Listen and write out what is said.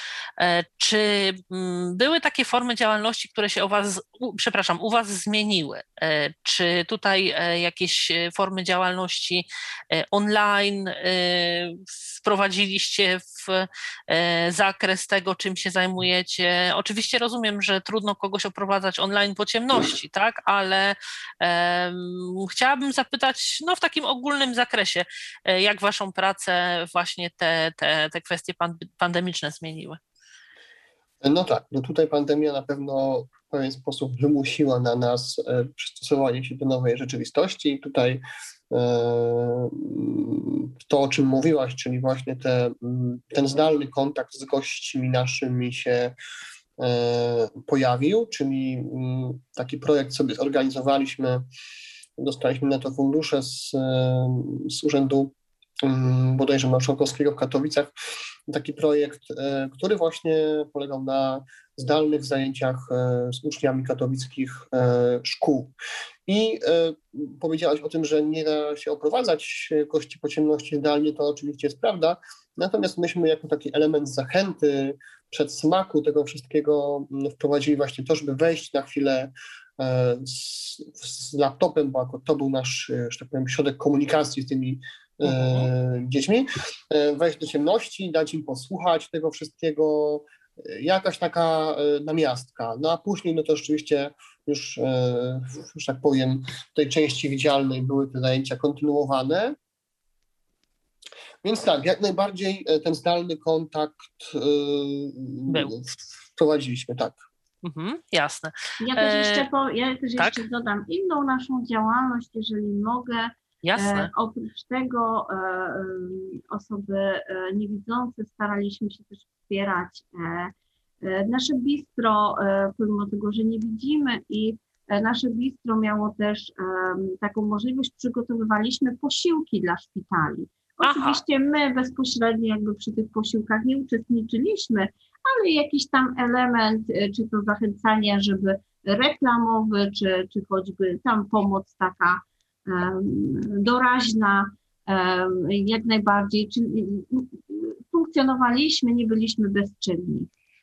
Czy mm, były takie formy działalności, które się u was, przepraszam, u was zmieniły? Czy tutaj jakieś formy działalności online wprowadziliście w zakres tego, czym się zajmujecie? Oczywiście oczywiście rozumiem, że trudno kogoś oprowadzać online po ciemności, tak, ale um, chciałabym zapytać, no w takim ogólnym zakresie, e, jak waszą pracę właśnie te, te, te kwestie pandemiczne zmieniły? No tak, no tutaj pandemia na pewno w pewien sposób wymusiła na nas e, przystosowanie się do nowej rzeczywistości tutaj e, to, o czym mówiłaś, czyli właśnie te, ten zdalny kontakt z gośćmi naszymi się pojawił, czyli mm, taki projekt sobie zorganizowaliśmy, dostaliśmy na to fundusze z, e, z Urzędu mm, bodajże Marszałkowskiego w Katowicach, taki projekt, e, który właśnie polegał na zdalnych zajęciach z uczniami katowickich szkół. I powiedziałaś o tym, że nie da się oprowadzać kości po ciemności zdalnie, to oczywiście jest prawda, natomiast myśmy jako taki element zachęty, przedsmaku tego wszystkiego mm, wprowadzili właśnie to, żeby wejść na chwilę e, z, z laptopem, bo jako to był nasz, e, że tak powiem, środek komunikacji z tymi e, mhm. dziećmi, wejść do ciemności, dać im posłuchać tego wszystkiego, jakaś taka namiastka. No a później, no to rzeczywiście już, już tak powiem, w tej części widzialnej były te zajęcia kontynuowane. Więc tak, jak najbardziej e, ten zdalny kontakt e, Był. wprowadziliśmy, tak. Mhm, jasne. Ja też, jeszcze, e, po, ja też tak? jeszcze dodam inną naszą działalność, jeżeli mogę. Jasne. E, oprócz tego e, osoby e, niewidzące staraliśmy się też wspierać nasze bistro, pomimo tego, że nie widzimy i nasze bistro miało też taką możliwość, przygotowywaliśmy posiłki dla szpitali. Oczywiście my bezpośrednio jakby przy tych posiłkach nie uczestniczyliśmy, ale jakiś tam element, e, czy to zachęcania, żeby reklamowy, czy, czy choćby tam pomoc taka doraźna, jak najbardziej. Czy, funkcjonowaliśmy, nie byliśmy bezczynni.